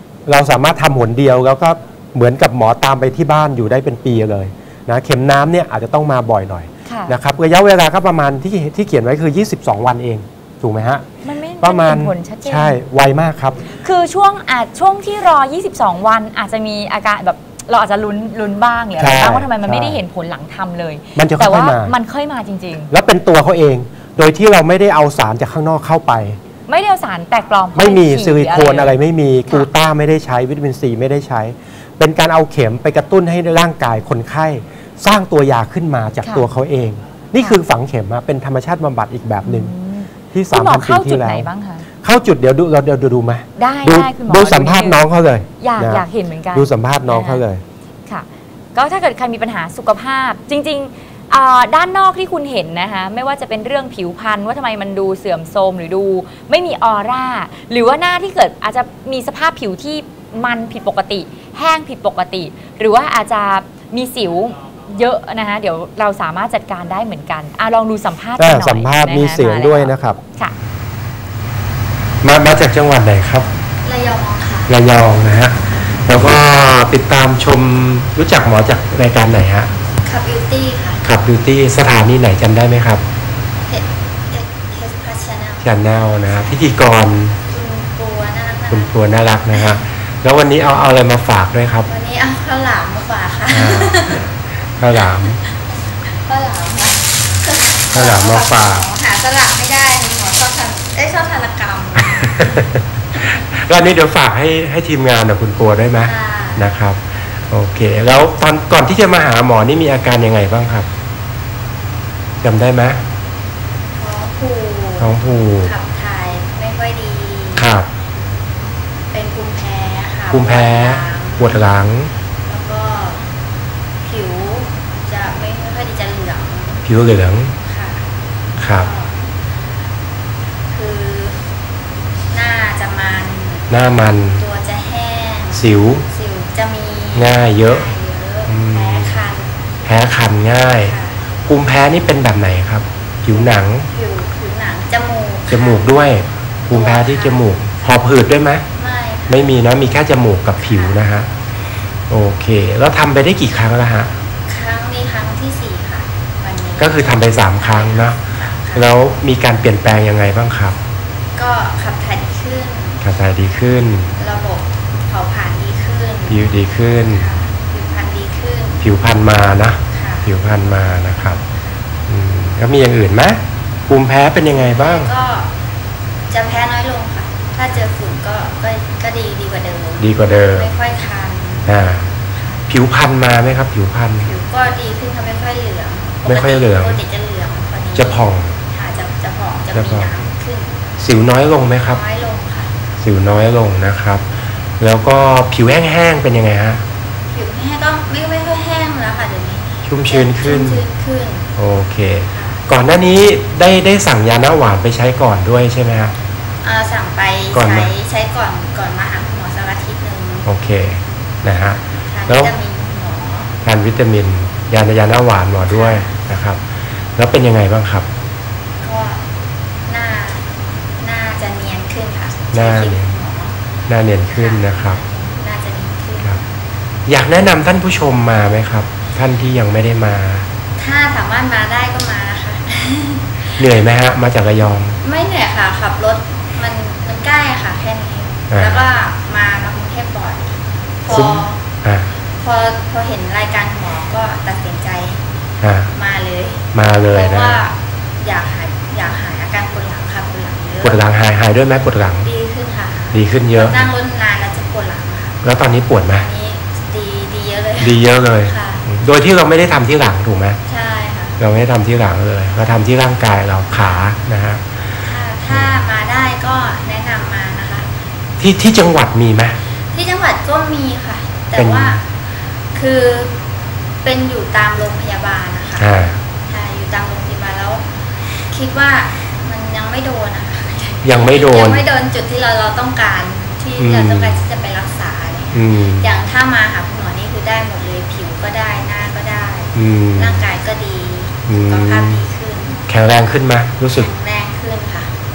เราสามารถทำหนเดียวแล้วก็เหมือนกับหมอตามไปที่บ้านอยู่ได้เป็นปีเลยนะเข็มน้ำเนี่ยอาจจะต้องมาบ่อยหน่อยค่ะนะครับระยะเวลาก็ประมาณที่ที่เขียนไว้คือ 22 วันเองถูกไหมฮะมันไม่ประมาณไเห็นผลชัดเจนใช่ไวมากครับ คือช่วงอาจช่วงที่รอ 22 วันอาจจะมีอาการแบบ เราอาจจะลุ้นลุ้นบ้างหรืออะไรใช่บ้างว่าทำไมมันใช่ไม่ได้เห็นผลหลังทำเลยมันจะแต่ค่อยว่าๆมามันค่อยมาจริงแล้วเป็นตัวเขาเอง โดยที่เราไม่ได้เอาสารจากข้างนอกเข้าไปๆไม่ได้เอาสารแปลกปลอมไม่มีเข้าปซิลิโคนอะไรเลยไม่มีกลูต้าไม่ได้ใช้วิตามินซีไม่ได้ใช้ เป็นการเอาเข็มไปกระตุ้นให้ร่างกายคนไข้ สร้างตัวยาขึ้นมาจากค่ะตัวเขาเอง นี่ค่ะคือฝังเข็มอะเป็นธรรมชาติบำบัดอีกแบบหนึ่งอืมที่คุณหมอ3,000ปีเข้าจุที่ดแล้ไหนวบ้างคะ เข้าจุดเดี๋ยวดูเราเดี๋ยวดูดูไหมได้ดูได้คุณหมอดูสัมภาษณ์น้องเขาเลย อยากนะอยากเห็นเหมือนกันดูสัมภาษณ์น้องเขาเลยค่ะ ก็ถ้าเกิดใครมีปัญหาสุขภาพ จริงๆอ่าด้านนอกที่คุณเห็นนะคะไม่ว่าจะเป็นเรื่องผิวพรรณว่าทำไมมันดูเสื่อมโทรมหรือดู ไม่มีออร่า หรือว่าหน้าที่เกิดอาจจะมีสภาพผิวที่มันผิดปกติ แห้งผิดปกติ หรือว่าอาจจะมีสิวเยอะนะคะเดี๋ยวเราสามารถจัดการได้เหมือนกันอะลองดูสัมภาษณ์กันหน่อยสัมภาษณ์นะคะมีเสียงาแล้ด้วยนะครับค่ะ มามาจากจังหวัดไหนครับ ระยองค่ะ ระยองนะฮะ แล้วก็ติดตามชมรู้จักหมอจากรายการไหนฮะคับบิวตี้ค่ะขับบิวตี้สถานีไหนจำได้ไหมครับเฮดเฮดเฮดพัชแนลชาแนลนะฮะพิธีกรคุณปัวน่ารักน่าคุณรักตัวน่ารักนะฮะ แล้ววันนี้เอาเอาอะไรมาฝากด้วยครับ วันนี้เอาข้าวหลามมาฝากค่ะอ่าข้าวหลามข้าวหลามค่ะข้าวหลามมาฝากหาสลักไม่ได้หมอชอบทำ ได้ยชอบธนกรรมแล้วอันนี้เดี๋ยวฝากให้ให้ทีมงานกับคุณปัวด้วยไหมค่ะ นะครับ โอเค แล้วตอนก่อนที่จะมาหาหมอนี่มีอาการยังไงบ้างครับจำได้ไหมท้องผูท้องผูกขับถ่ายไม่ค่อยดี ครับ เป็นภูมิแพ้ค่ะภูมิแพ้ปวดหลัง แล้วก็ผิวจะไม่ไม่ค่อยดีจะเหลืองผิวเหลืองค่ะครับคือหน้าจะมัน หน้ามัน ตัวจะแห้ง สิว สิวจะมีง่ายเยอะง่ายเยอะอืม แพ้คันแพ้คันง่าย ค่ะภูมิแพ้นี่เป็นแบบไหนครับ ผิวหนัง ผิวผิวหนังจมูกจมูกด้วย ภูมิแพ้ที่จมูก หอบหืดด้วยไหมไม่ค่ะไม่มีนะ มีแค่จมูกกับผิวนะฮะ โอเค แล้วทำไปได้กี่ครั้งแล้วฮะ ครั้งนี้ครั้งที่สี่ค่ะวันนี้ก็คือทำไปสามครั้งเนอะค่ะแล้วมีการเปลี่ยนแปลงยังไงบ้างครับ ก็ขับถ่ายดีขึ้น กระจายดีขึ้น ระบบเผาผลาญดีขึ้น ผิวดีขึ้นค่ะผิวพรรณดีขึ้น ผิวพรรณมานะค่ะผิวพรรณมานะครับอืมแล้วมีอย่างอื่นไหมภูมิแพ้เป็นยังไงบ้าง ก็จะแพ้น้อยลงค่ะ ถ้าเจอฝุ่นก็ก็ก็ดีดีกว่าเดิม ดีกว่าเดิม ไม่ค่อยคันอ่าผิวพรรณมาไหมครับ ผิวพรรณผิวก็ดีขึ้นค่ะไม่ค่อยเหลืองไม่ค่อยเหลืองปกติจะเหลืองกว่านี้จะผ่อง ค่ะจะจะผ่องจะจะมีผ่องน้ำขึ้น สิวน้อยลงไหมครับน้อยลงค่ะ สิวน้อยลงนะครับ แล้วก็ผิวแห้งๆเป็นยังไงฮะผิวแห้งก็ไม่ไม่ค่อยแห้งแล้วค่ะเดี๋ยวนี้ชุ่มชื้นขึ้นชุ่มชื้นขึ้นโอเคค่ะก่อนหน้านี้ได้ได้สั่งยาหน้าหวานไปใช้ก่อนด้วยใช่ไหมฮะอ่าสั่งไปก่อนมา ใช้ใช้ก่อนก่อนมาหาคุณหมอสักอาทิตย์หนึ่งโอเคนะฮะ ทานแล้วิวตามินหมอ ทานวิตามินยาในยาหน้าหวานหมอด้วยนะครับ แล้วเป็นยังไงบ้างครับ ก็หน้าหน้าจะเนียนขึ้น ขึ้นค่ะ หน้าใช้ครีมเนี่ยหมอหน้าเนียนขึ้นนะครับ น่าจะดีขึ้น ครับ อยากแนะนำท่านผู้ชมมาไหมครับ ท่านที่ยังไม่ได้มา ถ้าสามารถมาได้ก็มานะคะ เหนื่อยไหมฮะ มาจากระยอง ไม่เหนื่อยค่ะ ขับรถมันมันใกล้อะค่ะ แค่นี้ อ่า แล้วก็มามากรุงเทพบ่อยพคุ้อมอ่าพอพอเห็นรายการหมอก็ตัดสินใจอ่ามาเลยมาเลยเพนะราะว่าอยากหายอยากหายอาการปวดหลังค่ะปวดหลังเยอะปวดหลังหายหายด้วยไหมปวดหลัง ดีขึ้นค่ะดีขึ้นเยอะ นั่งรถนานแล้วจะปวดหลังค่ะแล้วตอนนี้ปวดไหมอันนี้ดีดีเยอะเลย ดีเยอะเลย ค่ะ โดยที่เราไม่ได้ทำที่หลังถูกไหมใช่ค่ะ เราไม่ได้ทำที่หลังเลยเราทำที่ร่างกายเราขานะฮะถ้าถ้ามาได้ก็แนะนำมานะคะ ที่ที่จังหวัดมีไหมที่จังหวัดก็มีค่ะ แต่เป็นว่าคือเป็นอยู่ตามโรงพยาบาลนะคะอ่าใช่อยู่ตามโรงพยาบาลแล้ว คิดว่ามันยังไม่โดนนะคะ ยังไม่โดนยังไม่โดนจุดที่เราเราต้องการที่อืมเราต้องการที่จะไปรักษาอะไรอย่างเงี้ยอืมอย่างถ้ามาหาคุณหมอนี่คือได้หมดเลยผิวก็ได้หน้าก็ได้อืมร่างกายก็ดีอืมสุขภาพดีขึ้น แข็งแรงขึ้นไหมรู้สึกแข็งแรงขึ้นค่ะ